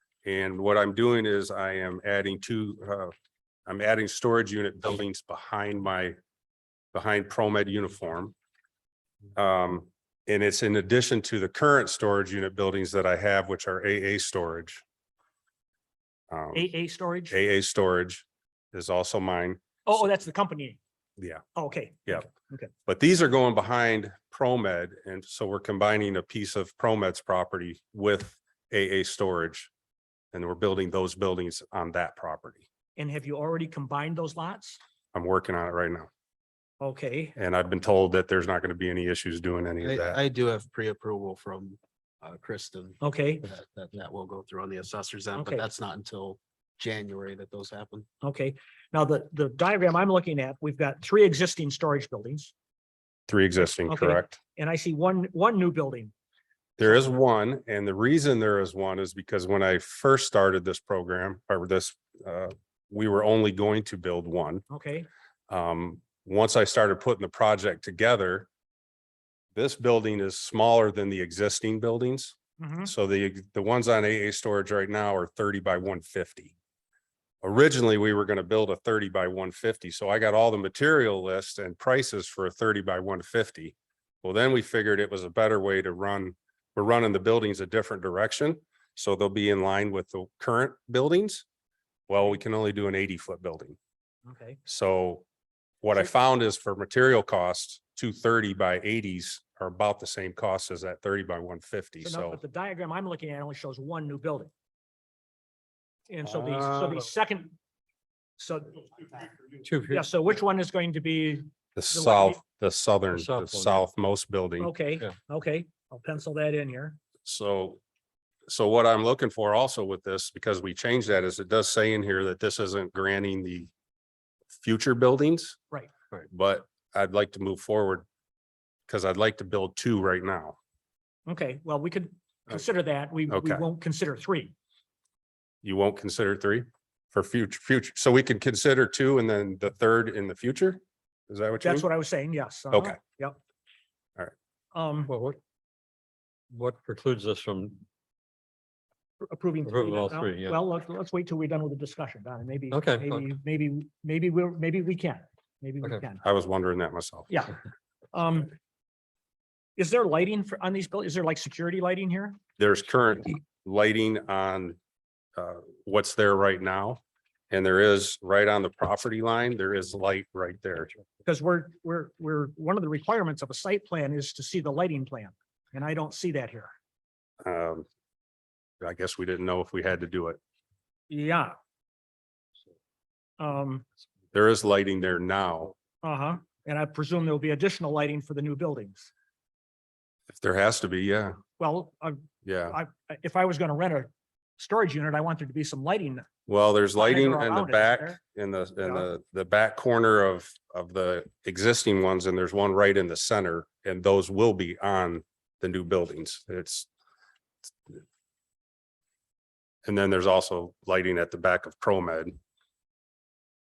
And what I'm doing is I am adding two, uh, I'm adding storage unit buildings behind my, behind ProMed uniform. Um, and it's in addition to the current storage unit buildings that I have, which are AA storage. Um, AA storage? Oh, AA storage is also mine, oh, that's the company. Yeah. Oh, Okay. Yeah. but these are going behind ProMed, and so we're combining a piece of ProMed's property with AA storage. And we're building those buildings on that property. And have you already combined those lots? I'm working on it right now, Okay, and I've been told that there's not going to be any issues doing any of I, that. I do have pre-approval from uh, Kristen okay, that, that, that will go through on the assessor's end, Okay. but that's not until January that those happen. okay. Now, the, the diagram I'm looking at, we've got three existing storage buildings Three existing, Okay. correct? and I see one, one new building. There is one, and the reason there is one is because when I first started this program, or this, uh, we were only going to build one. Okay, um, once I started putting the project together, this building is smaller than the existing buildings. mhm, So the, the ones on AA storage right now are thirty by one fifty. Originally, we were gonna build a thirty by one fifty, so I got all the material lists and prices for a thirty by one fifty. Well, then we figured it was a better way to run, we're running the buildings a different direction, so they'll be in line with the current buildings. Well, we can only do an eighty foot building. okay, So what I So- found is for material costs, two thirty by eighties are about the same cost as that thirty by one fifty, so now, so. but the diagram I'm looking at only shows one new building. And so the, Ah. so the second, so, Two. yeah, so which one is going to be, The the one- south, the southern, south the building. southmost building, okay, Yeah. okay, I'll pencil that in here. so. So what I'm looking for also with this, because we changed that, is it does say in here that this isn't granting the future buildings. Right. Right. But I'd like to move forward, because I'd like to build two right now. Okay, well, we could consider that. We, we Okay. won't consider three. You won't consider three for future, future, so we can consider two and then the third in the future? Is that what you mean? That's what I was saying, yes. uh-huh, Okay. Yep. All right. Um, Well, what, what precludes us from, approving. three approve then, all no? three, yeah. Well, let's, let's wait till we're done with the discussion, Don, and maybe. Okay, Maybe, maybe, maybe we're, maybe we can, maybe we Okay. can. I was wondering that myself. Yeah. Um, is there lighting for, on these buildings? Is there like security lighting here? There's current lighting on uh, what's there right now. And there is right on the property line, there is light right there. Because we're, we're, we're, one of the requirements of a site plan is to see the lighting plan, and I don't see that here. Um, I guess we didn't know if we had to do it. Yeah. Um, There is lighting there now. uh-huh, and I presume there'll be additional lighting for the new buildings. If there has to be, yeah, Well, uh, yeah. I, if I was gonna rent a storage unit, I want there to be some lighting. Well, there's lighting Lighting in the around it, back, there. in the, in Yeah. the, the back corner of, of the existing ones, and there's one right in the center, and those will be on the new buildings. It's and then there's also lighting at the back of ProMed.